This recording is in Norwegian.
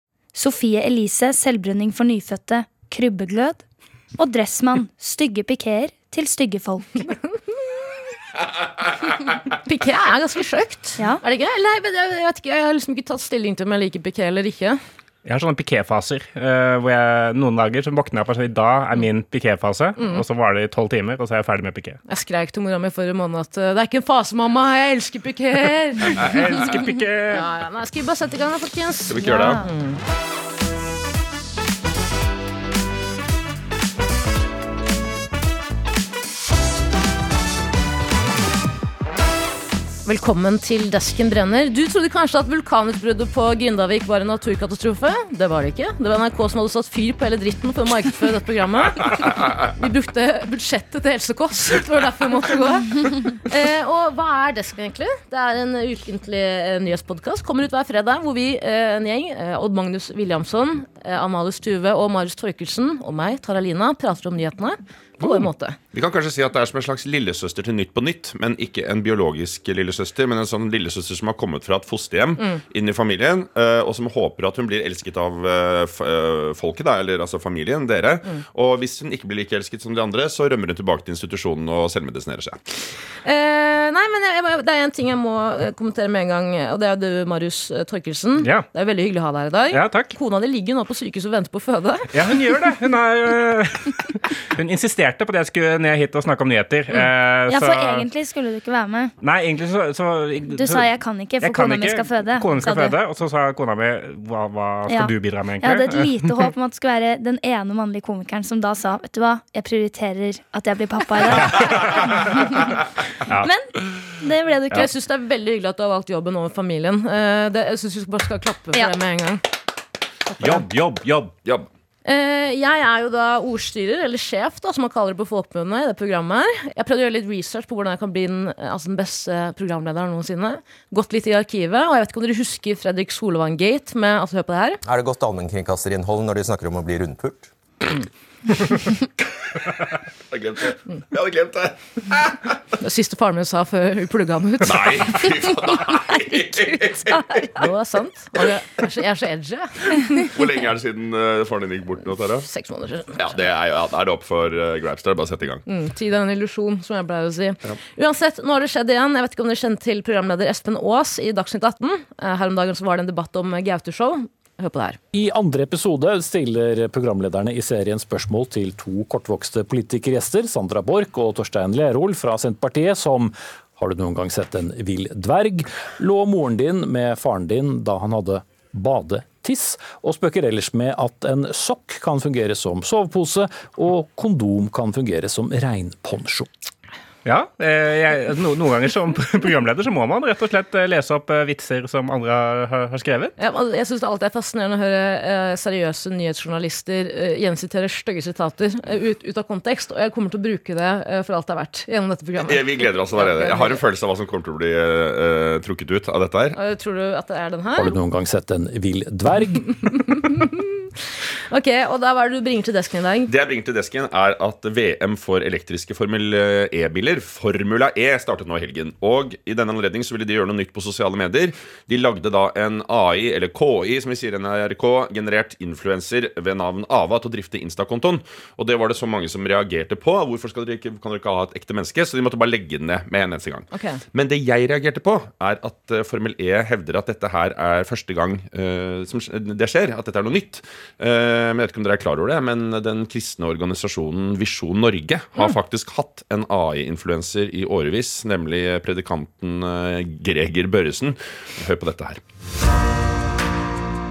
Sofie Elise selvbrenning for nyfødte, krybbeglød, og Dressmann, stygge pikeer til stygge folk. Piké er ganske stygt. Ja. Er det ikke? Eller, jeg, jeg vet ikke, jeg har liksom ikke tatt stilling til om jeg liker piké eller ikke. Jeg har sånne pikéfaser. Uh, hvor jeg noen dager så våkner jeg opp og sier i dag er min pikéfase. Mm. Og så var det i tolv timer, og så er jeg ferdig med piké. Jeg skreik til mora mi forrige måned at uh, det er ikke en fase, mamma. Jeg elsker pikéer. Jeg elsker piké! ja, ja, nei, skal vi bare sette i gang, da, folkens? Skal vi ikke gjøre det? Velkommen til Desken brenner. Du trodde kanskje at vulkanutbruddet på Grindavik var en naturkatastrofe. Det var det ikke. Det var NRK som hadde satt fyr på hele dritten for å markedsføre dette programmet. Vi brukte budsjettet til helsekost. Det var derfor vi måtte gå. Eh, og hva er Desken egentlig? Det er en ukentlig eh, nyhetspodkast. Kommer ut hver fredag hvor vi, eh, en gjeng, eh, Odd Magnus Williamson, eh, Amalie Stuve og Marius Torkelsen og meg, Taralina, prater om nyhetene på en måte. Vi kan kanskje si at det er som en slags lillesøster til Nytt på Nytt, men ikke en biologisk lillesøster, men en sånn lillesøster som har kommet fra et fosterhjem inn i familien, eh, og som håper at hun blir elsket av eh, eh, folket, da, eller altså familien, dere. Og hvis hun ikke blir like elsket som de andre, så rømmer hun tilbake til institusjonen og selvmedisinerer seg. Eh, nei, men jeg, jeg, det er en ting jeg må kommentere med en gang, og det er du, Marius Torkelsen. Ja. Det er veldig hyggelig å ha deg her i dag. Ja, takk. Kona di ligger nå på sykehus og venter på å føde. Ja, hun gjør det. Hun, er, øh, hun insisterte på det jeg skulle ned hit og snakke om nyheter. eh, Ja, så- for egentlig skulle du ikke være med. Nei, egentlig så, så Du sa 'jeg kan ikke, for kona mi skal føde'. Kona skal føde, Og så sa kona mi hva, hva skal Ja. du bidra med, egentlig? Jeg hadde et lite håp om at det skulle være den ene mannlige komikeren som da sa Vet du hva, jeg prioriterer at jeg blir pappa i dag. Men det ble det ikke. Jeg syns det er veldig hyggelig at du har valgt jobben over familien. Eh, det, jeg syns vi bare skal klappe for Ja. det med en gang. Jobb, jobb, jobb. Jobb. Eh, jeg er jo da ordstyrer, eller sjef, da, som man kaller det på folkemunne. i det programmet her. Jeg prøvde å gjøre litt research på hvordan jeg kan bli den, eh, altså den beste programlederen noensinne. Gått litt i arkivet, og jeg vet ikke om dere husker Fredrik Solvang-gate med altså, Hør på det her. Er det godt allmennkringkasterinnhold når de snakker om å bli rundpult? Jeg glemt det. Jeg hadde glemt det. Det siste faren min sa før hun plugga ham ut. Nei, fy faen. Nei. Det var sant. Jeg er så, edgy. Hvor lenge er det siden eh, faren din gikk bort nå, Tara? Seks måneder siden. Ja, det er, ja, er det opp for uh, grabs. Der. Bare sett i gang. Mm, tid er en illusjon, som jeg pleier å si. Uansett, nå har det skjedd igjen. Jeg vet ikke om dere kjenner til programleder Espen Aas i Dagsnytt 18. Eh, Her om dagen så var det en debatt om Gaute-show. Hør på det her. I andre episode stiller programlederne i serien spørsmål til to kortvokste politikergjester, Sandra Borch og Torstein Lerol fra Senterpartiet, som har du noen gang sett en vill dverg? Lå moren din med faren din da han hadde badetiss, og spøker ellers med at en sokk kan fungere som sovepose, og kondom kan fungere som regnponcho. Ja, eh, jeg, no, Noen ganger som programleder så må man rett og slett eh, lese opp eh, vitser som andre har, har skrevet. Ja, jeg synes det alltid er fascinerende å høre eh, seriøse nyhetsjournalister eh, gjensitere stygge sitater ut, ut av kontekst, og jeg kommer til å bruke det eh, for alt det er verdt gjennom dette programmet. programmet. Vi gleder oss allerede. Jeg har en følelse av hva som kommer til å bli trukket ut av dette her. Tror du at det er den her? Har du noen gang sett en vill dverg? Ok, og da Hva er det du bringer til desken i dag? Det jeg bringer til desken, er at VM for elektriske Formel E-biler, Formula E, startet nå i helgen. Og i denne anledning så ville de gjøre noe nytt på sosiale medier. De lagde da en AI, eller KI, som vi sier i NRK, generert influenser ved navn Ava til å drifte Insta-kontoen. Og det var det så mange som reagerte på. Hvorfor skal dere ikke, kan dere ikke ha et ekte menneske? Så de måtte bare legge den ned med en eneste gang. Okay. Men det jeg reagerte på, er at eh, Formel E hevder at dette her er første gang uh, som det skjer. At dette er noe nytt. Eh, jeg vet ikke om dere er klar over det, men den kristne organisasjonen Visjon Norge har faktisk hatt en AI-influenser i årevis, nemlig predikanten eh, Greger Børresen. Hør på dette her.